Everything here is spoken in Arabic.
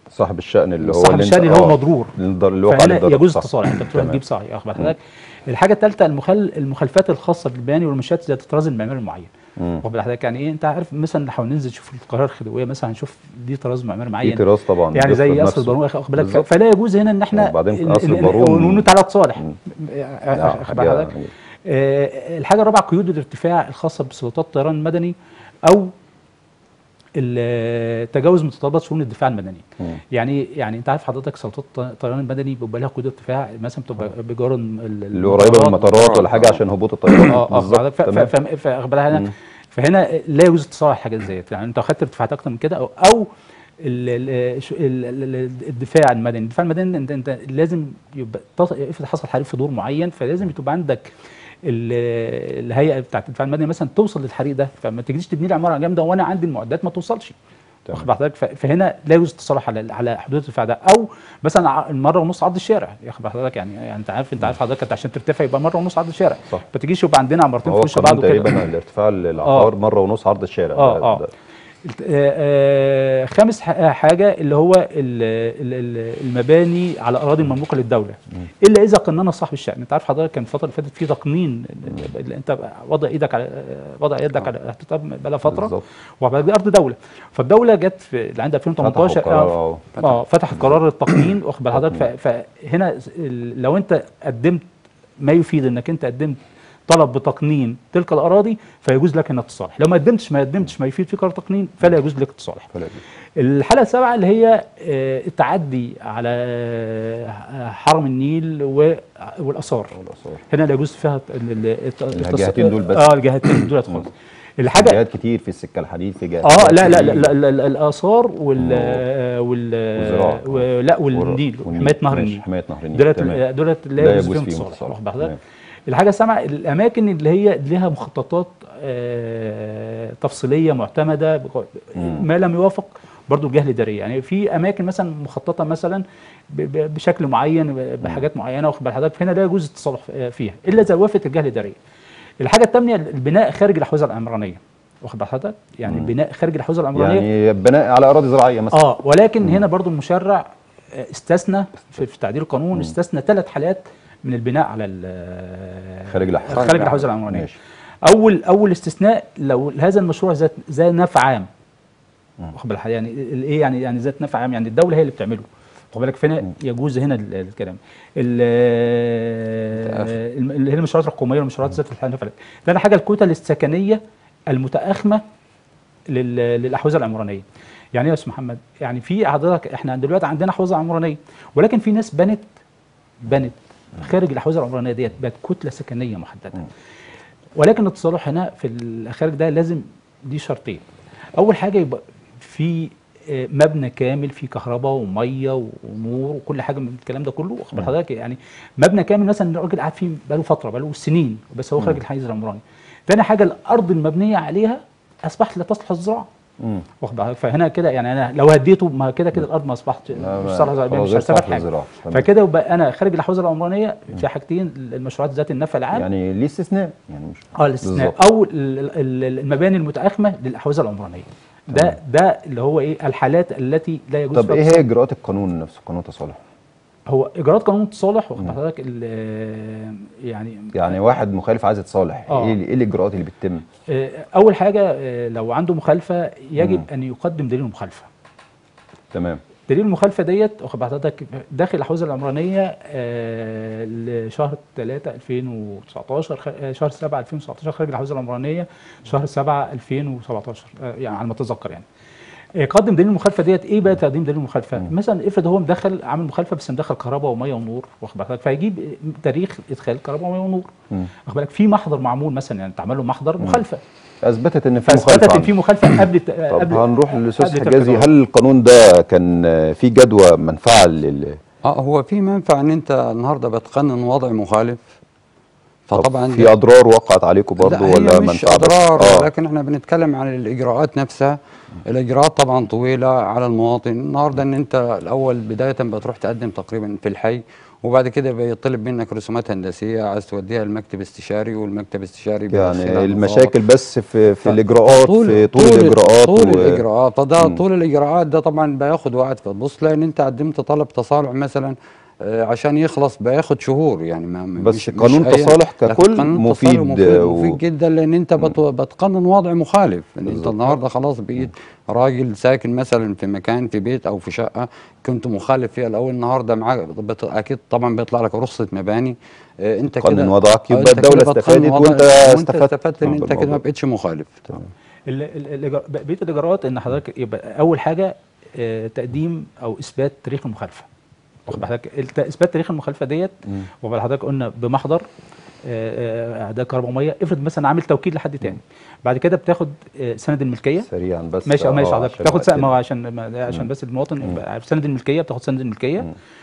صاحب الشأن اللي هو صاحب الشأن اللي هو آه، مضرور. اللي وقع الضرر يجوز. التصالح. أنت بتروح. تجيب صحيح واخد بال حضرتك. الحاجة الثالثه المخل المخالفات الخاصة بالبياني والمنشات ذات الطراز المعماري المعين. واخد بال حضرتك يعني إيه أنت عارف مثلا لو ننزل نشوف القاهره الخديويه مثلا هنشوف دي طراز معماري معين طراز طبعا يعني زي قصر. البارون واخد بالك. فلا يجوز هنا إن إحنا وبعدين في إن- قصر البارون- ونقول تعالى تصالح. آه، واخد آه، الحاجة الرابعة قيود الارتفاع الخاصة بسلطات الطيران المدني أو تجاوز متطلبات شؤون الدفاع المدني. مم. يعني يعني انت عارف حضرتك سلطات الطيران المدني بيبقى لها قيود ارتفاع مثلا بتبقى بجار ال- اللي قريبة من المطارات ولا حاجة عشان هبوط الطيران. آه آه فاخد هنا. فهنا لا يجوز التصالح حاجات زيت يعني انت أخدت ارتفاعات أكتر من كده أو ال- الدفاع المدني. الدفاع المدني انت انت لازم يبقى افرض حصل حريق في دور معين فلازم تبقى عندك الهيئة بتاعت الدفاع المدني مثلا توصل للحريق ده فما تجيش تبني لي عماره جامده وأنا عندي المعدات ما توصلش. واخد حضرتك ف- فهنا لا يجوز التصالح على على حدود الارتفاع ده. أو مثلا مرة ونص عرض الشارع. واخد حضرتك يعني يعني أنت عارف أنت عارف حضرتك عشان ترتفع يبقى مرة ونص عرض الشارع. صح. ما تجيش يبقى عندنا عمارتين في وش بعض وكده. تقريبا الارتفاع العقار مرة ونص عرض الشارع. آه ده- ده- آه، آه، خامس ح- حاجة اللي هو ال- ال- ال- المباني على أراضي مملوكه للدولة. إلا إذا قننا صاحب الشأن. أنت عارف حضرتك كان الفترة اللي فاتت في تقنين اللي أنت وضع إيدك على آه، وضع يدك على احتطاب بقى بالظبط. وبعد دي أرض دولة. فالدولة جت في عند 2018 فتحوا قرار، آه آه. آه فتحت قرار. التقنين واخد بال حضرتك؟ فهنا لو أنت قدمت ما يفيد إنك أنت قدمت طلب بتقنين تلك الأراضي فيجوز لك إنك تصالح. لو ما قدمتش ما قدمتش ما يفيد في قرار تقنين فلا يجوز لك التصالح. الحالة السابعة اللي هي آه، التعدي على آه، حرم النيل والآثار. هنا لا يجوز فيها الجهتين دول بس. آه الجهتين دول خالص الحاجة جهات كتير في السكة الحديد في جهات آه لا لا لا. لا, لا, لا الآثار وال وال. و- لا والنيل حماية نهر النيل. حماية نهر النيل. دولت. دولت لا يجوز فيهم التصالح الحاجة السابعة الأماكن اللي هي لها مخططات آه، تفصيلية معتمدة ما لم يوافق برضو الجهة الإدارية. يعني في أماكن مثلا مخططة مثلا بشكل معين بحاجات معينة واخد بال حضرتك فهنا لا يجوز التصالح آه، فيها إلا إذا وافقت الجهة الإدارية. الحاجة الثانية البناء خارج الاحوزه العمرانيه واخد بال حضرتك؟ يعني البناء خارج الاحوزه العمرانيه يعني بناء على أراضي زراعية مثلا. آه ولكن هنا برضو المشرع آه، استثنى في تعديل القانون استثنى ثلاث حالات من البناء على ال- خارج الأحوزة. خارج الاحوزه العمرانيه ماشي. أول أول استثناء لو هذا المشروع ذات ذا نفع عام. واخد بالك يعني إيه يعني يعني ذات نفع عام. يعني الدولة هي اللي بتعمله. واخد بالك؟ فهنا يجوز هنا ال- الكلام. اللي هي المشروعات الحكومية والمشروعات ذات النفع ثاني حاجة الكتل السكنيه المتأخمة لل- للأحوزة العمرانية. يعني إيه يا أستاذ محمد؟ يعني في حضرتك إحنا دلوقتي عندنا حوزه عمرانية. ولكن في ناس بنت بنت. خارج الاحوزه العمرانية ديت بقت كتلة سكنية محددة. ولكن التصالح هنا في الخارج ده لازم دي شرطين. أول حاجة يبقى في آه، مبنى كامل فيه كهرباء ومية ونور وكل حاجة من الكلام ده كله. واخد حضرتك؟ يعني مبنى كامل مثلا الراجل قاعد فيه بقاله فترة بقاله سنين بس هو خارج الحيز العمراني. تاني حاجة الأرض المبنية عليها أصبحت لا تصلح للزراعه مم. واخد بالك؟ فهنا كده يعني أنا لو هديته ما كده كده الأرض ما أصبحت مش صالحه للزراعة، مش هستفاد حاجة. فكده يبقى أنا خارج الاحوزه العمرانية في حاجتين المشروعات ذات النفع العام. يعني ليه استثناء؟ يعني مش آه الاستثناء. أو ال- ال- المباني المتأخمة للاحوزه العمرانية. ده ده اللي هو إيه الحالات التي لا يجوز طب إيه. هي إجراءات القانون نفسه قانون التصالح؟ هو إجراءات قانون التصالح واخد حضرتك ال- يعني يعني واحد مخالف عايز يتصالح. آه. إيه إيه الإجراءات اللي بتتم؟ آه، أول حاجة آه، لو عنده مخالفة يجب أن يقدم دليل المخالفة. تمام. دليل المخالفة ديت واخد حضرتك داخل الاحوزه العمرانية آه، لشهر 3 2019 خ- آه، شهر 7 2019 خارج الاحوزه العمرانية شهر 7 2017 آه، يعني على ما أتذكر يعني. آه، قدم دليل المخالفة ديت إيه بقى تقديم دليل المخالفة؟ مثلا افرض هو مدخل عامل مخالفة بس مدخل كهرباء ومية ونور واخد بالك؟ فيجيب تاريخ إدخال كهرباء ومية ونور. واخد بالك؟ في محضر معمول مثلا يعني تعمل له محضر مخالفة. أثبتت إن في مخالفة إن في. مخالفة قبل طب قبل هنروح للأستاذ حجازي. هل القانون ده كان فيه جدوى منفعة لل آه هو في منفع إن أنت النهارده بتقنن وضع مخالف. فطبعا في أضرار وقعت عليكم برضه لا ولا هي مش؟ أضرار آه. لكن إحنا بنتكلم عن الإجراءات نفسها. الإجراءات طبعا طويلة على المواطن. النهارده إن أنت الأول بداية بتروح تقدم تقريبا في الحي وبعد كده بيطلب منك رسومات هندسية عايز توديها المكتب استشاري والمكتب الاستشاري يعني. المشاكل بس في في الإجراءات في طول الإجراءات طول و- الإجراءات. فده طول الإجراءات ده طبعا بياخد وقت. فتبص لأن أنت قدمت طلب تصالح مثلا آه، عشان يخلص بياخد شهور يعني ما بس مش قانون مش تصالح ككل قانون مفيد، مفيد, و- مفيد جدا لأن أنت بت- بتقنن وضع مخالف إن أنت. النهارده خلاص بقيت راجل ساكن مثلا في مكان في بيت أو في شقة كنت مخالف فيها الأول النهارده معاك بت- أكيد طبعا بيطلع لك رخصة مباني. آه، أنت كده وضعك، آه، يبقى بتقنن استفادت وضعك وأنت استفدت استفدت إن أنت كده ما. بقتش مخالف. ال- ال- الإجراء- بقية الإجراءات إن حضرتك يبقى أول حاجة آه، تقديم أو إثبات تاريخ المخالفة. واخد بالك إثبات تاريخ المخالفة ديت وبعد حضرتك قلنا بمحضر آه، آه، اعداد كهرباء ومية افرض مثلا عامل توكيل لحد تاني. بعد كده بتاخد آه، سند الملكية. سريعا بس. ماشي آه، ماشي حضرتك. بتاخد ما عشان ما- عشان بس المواطن يبقى عارف. سند الملكية بتاخد سند الملكية